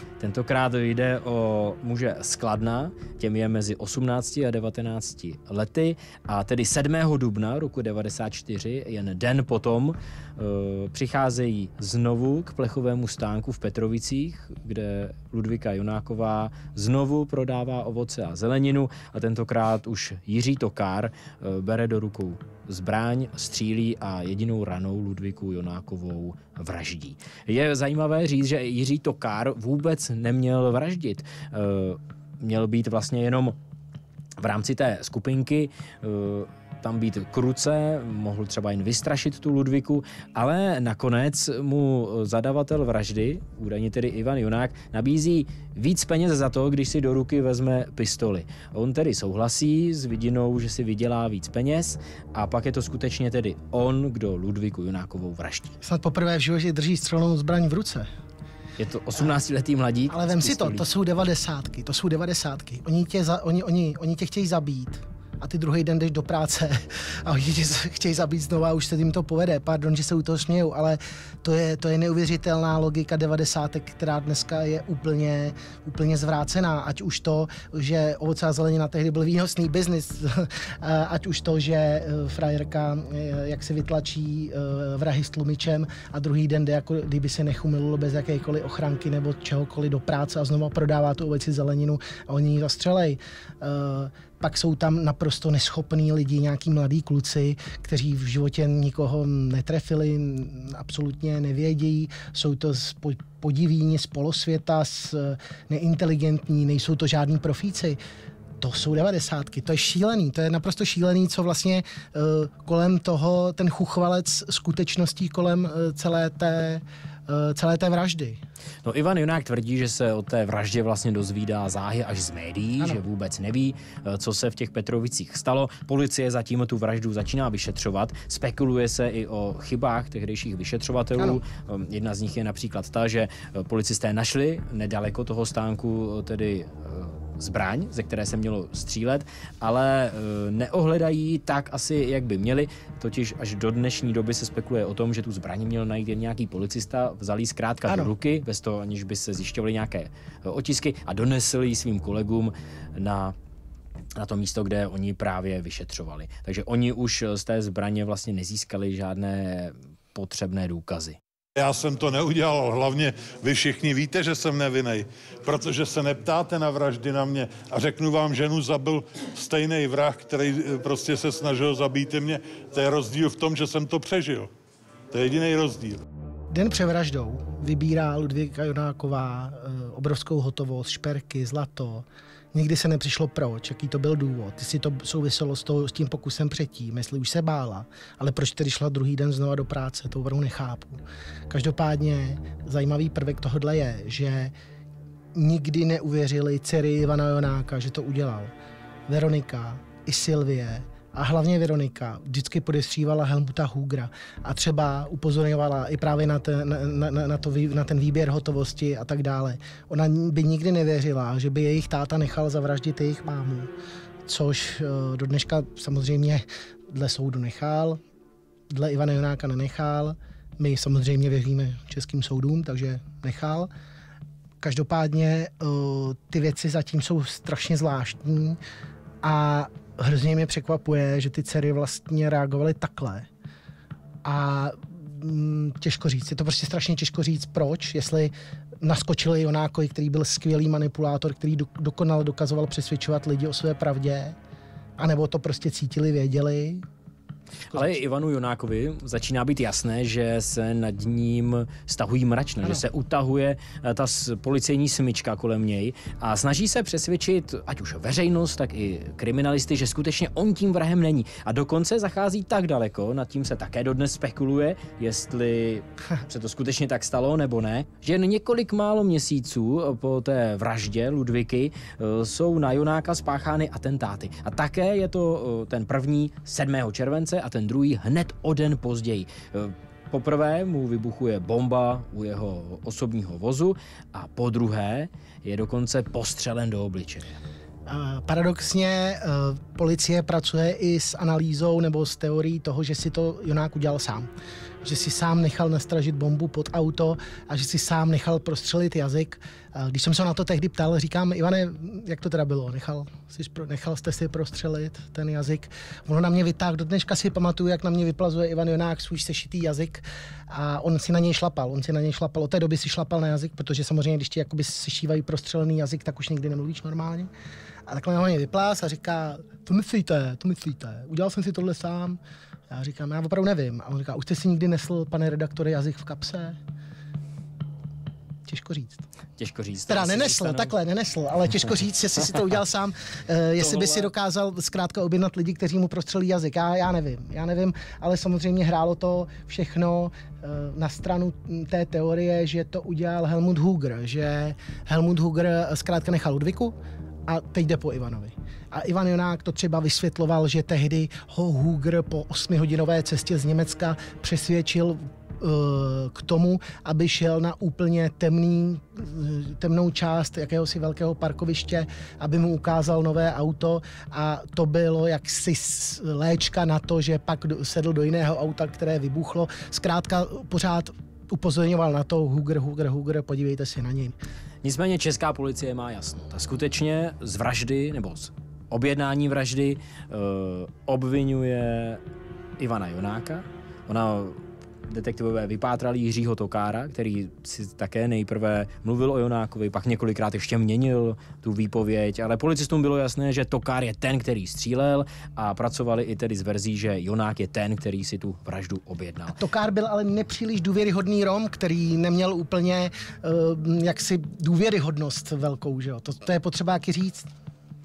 Tentokrát jde o muže Skladna, těm je mezi 18 a 19 lety a tedy 7. dubna roku 94, jen den potom, uh, přicházejí znovu k plechovému stánku v Petrovicích, kde Ludvika Junáková znovu prodává ovoce a zeleninu a tentokrát už Jiří Tokár uh, bere do rukou zbraň, střílí a jedinou ranou Ludviku Jonákovou vraždí. Je zajímavé říct, že Jiří Tokár vůbec neměl vraždit. Eh, měl být vlastně jenom v rámci té skupinky eh, tam být kruce, mohl třeba jen vystrašit tu Ludviku, ale nakonec mu zadavatel vraždy, údajně tedy Ivan Junák, nabízí víc peněz za to, když si do ruky vezme pistoli. On tedy souhlasí s vidinou, že si vydělá víc peněz a pak je to skutečně tedy on, kdo Ludviku Junákovou vraždí. Snad poprvé v životě drží střelnou zbraň v ruce. Je to 18-letý mladík. Ale vem si to, to jsou devadesátky, to jsou devadesátky. Oni tě, za, oni, oni, oni tě chtějí zabít a ty druhý den jdeš do práce a oni tě chtějí zabít znovu a už se jim to povede. Pardon, že se u toho smějou, ale to je, to je neuvěřitelná logika devadesátek, která dneska je úplně, úplně zvrácená. Ať už to, že ovoce a zelenina tehdy byl výnosný biznis, ať už to, že eh, frajerka eh, jak se vytlačí eh, vrahy s tlumičem a druhý den jde, jako kdyby se nechumilo bez jakékoliv ochranky nebo čehokoliv do práce a znova prodává tu ovoci zeleninu a oni ji zastřelej pak jsou tam naprosto neschopní lidi, nějaký mladí kluci, kteří v životě nikoho netrefili, absolutně nevědějí, jsou to podivíni z polosvěta, z neinteligentní, nejsou to žádní profíci. To jsou devadesátky, to je šílený, to je naprosto šílený, co vlastně uh, kolem toho, ten chuchvalec skutečností kolem uh, celé té uh, celé té vraždy. No Ivan Junák tvrdí, že se o té vraždě vlastně dozvídá záhy až z médií, ano. že vůbec neví, eh, co se v těch Petrovicích stalo. Policie zatím tu vraždu začíná vyšetřovat. Spekuluje se i o chybách tehdejších vyšetřovatelů. Ano. Ehm, jedna z nich je například ta, že eh, policisté našli nedaleko toho stánku tedy zbraň, ze které se mělo střílet, ale e, neohledají tak asi, jak by měli. Totiž až do dnešní doby se spekuluje o tom, že tu zbraň měl najít jen nějaký policista, vzal ji zkrátka ano. do ruky, bez toho, aniž by se zjišťovaly nějaké e, otisky a donesl ji svým kolegům na na to místo, kde oni právě vyšetřovali. Takže oni už z té zbraně vlastně nezískali žádné potřebné důkazy. Já jsem to neudělal, hlavně vy všichni víte, že jsem nevinej, protože se neptáte na vraždy na mě a řeknu vám, ženu zabil stejný vrah, který eh, prostě se snažil zabít i mě. To je rozdíl v tom, že jsem to přežil. To je jediný rozdíl. Den před vraždou vybírá Ludvíka Jonáková eh, obrovskou hotovost, šperky, zlato, Nikdy se nepřišlo proč, jaký to byl důvod, jestli to souviselo s, to, s tím pokusem předtím, jestli už se bála, ale proč tedy šla druhý den znova do práce, to opravdu nechápu. Každopádně zajímavý prvek tohohle je, že nikdy neuvěřili dcery Ivana Jonáka, že to udělal. Veronika i Sylvie a hlavně Veronika vždycky podestřívala Helmuta Hugra a třeba upozorňovala i právě na ten, na, na, na, to, na ten výběr hotovosti a tak dále. Ona by nikdy nevěřila, že by jejich táta nechal zavraždit jejich mámu, což eh, do dneška samozřejmě dle soudu nechal, dle Ivana Jonáka nenechal, my samozřejmě věříme českým soudům, takže nechal. Každopádně eh, ty věci zatím jsou strašně zvláštní a hrozně mě překvapuje, že ty dcery vlastně reagovaly takhle. A mm, těžko říct, je to prostě strašně těžko říct, proč, jestli naskočili Jonákovi, který byl skvělý manipulátor, který do, dokonale dokazoval přesvědčovat lidi o své pravdě, anebo to prostě cítili, věděli, ale Ivanu Jonákovi začíná být jasné, že se nad ním stahují mračna, ano. že se utahuje eh, ta policejní smyčka kolem něj a snaží se přesvědčit ať už veřejnost, tak i kriminalisty, že skutečně on tím vrahem není. A dokonce zachází tak daleko, nad tím se také dodnes spekuluje, jestli se to skutečně tak stalo nebo ne, že jen několik málo měsíců po té vraždě Ludviky eh, jsou na Jonáka spáchány atentáty. A také je to eh, ten první 7. července a ten druhý hned o den později. E, poprvé mu vybuchuje bomba u jeho osobního vozu a po druhé je dokonce postřelen do obličeje. Paradoxně e, policie pracuje i s analýzou nebo s teorií toho, že si to Jonák udělal sám že si sám nechal nastražit bombu pod auto a že si sám nechal prostřelit jazyk. Když jsem se na to tehdy ptal, říkám, Ivane, jak to teda bylo? Nechal, jsi, nechal jste si prostřelit ten jazyk? Ono na mě vytáhl, do dneška si pamatuju, jak na mě vyplazuje Ivan Jonák svůj sešitý jazyk a on si na něj šlapal. On si na něj šlapal, od té doby si šlapal na jazyk, protože samozřejmě, když ti jakoby sešívají prostřelený jazyk, tak už nikdy nemluvíš normálně. A takhle na mě vyplás a říká, to myslíte, to myslíte, udělal jsem si tohle sám. Já říkám, já opravdu nevím. A on říká, už jste si nikdy nesl, pane redaktore, jazyk v kapse? těžko říct. Těžko říct. Teda nenesl, dostanou. takhle, nenesl, ale těžko říct, jestli si to udělal sám, uh, jestli by si dokázal zkrátka objednat lidi, kteří mu prostřelí jazyk. Já, já nevím, já nevím, ale samozřejmě hrálo to všechno uh, na stranu té teorie, že to udělal Helmut Huger, že Helmut Huger zkrátka nechal Ludviku, a teď jde po Ivanovi. A Ivan Jonák to třeba vysvětloval, že tehdy ho Huger po osmihodinové cestě z Německa přesvědčil eh, k tomu, aby šel na úplně temný, eh, temnou část jakéhosi velkého parkoviště, aby mu ukázal nové auto a to bylo jaksi léčka na to, že pak sedl do jiného auta, které vybuchlo. Zkrátka pořád upozorňoval na to Huger, Huger, Huger, podívejte se na něj. Nicméně česká policie má jasno. Ta skutečně z vraždy nebo z objednání vraždy uh, obvinuje Ivana Jonáka. Ona detektivové vypátrali Jiřího Tokára, který si také nejprve mluvil o Jonákovi, pak několikrát ještě měnil tu výpověď, ale policistům bylo jasné, že Tokár je ten, který střílel a pracovali i tedy s verzí, že Jonák je ten, který si tu vraždu objednal. A Tokár byl ale nepříliš důvěryhodný Rom, který neměl úplně uh, jaksi důvěryhodnost velkou, že jo? To, to je potřeba jaký říct.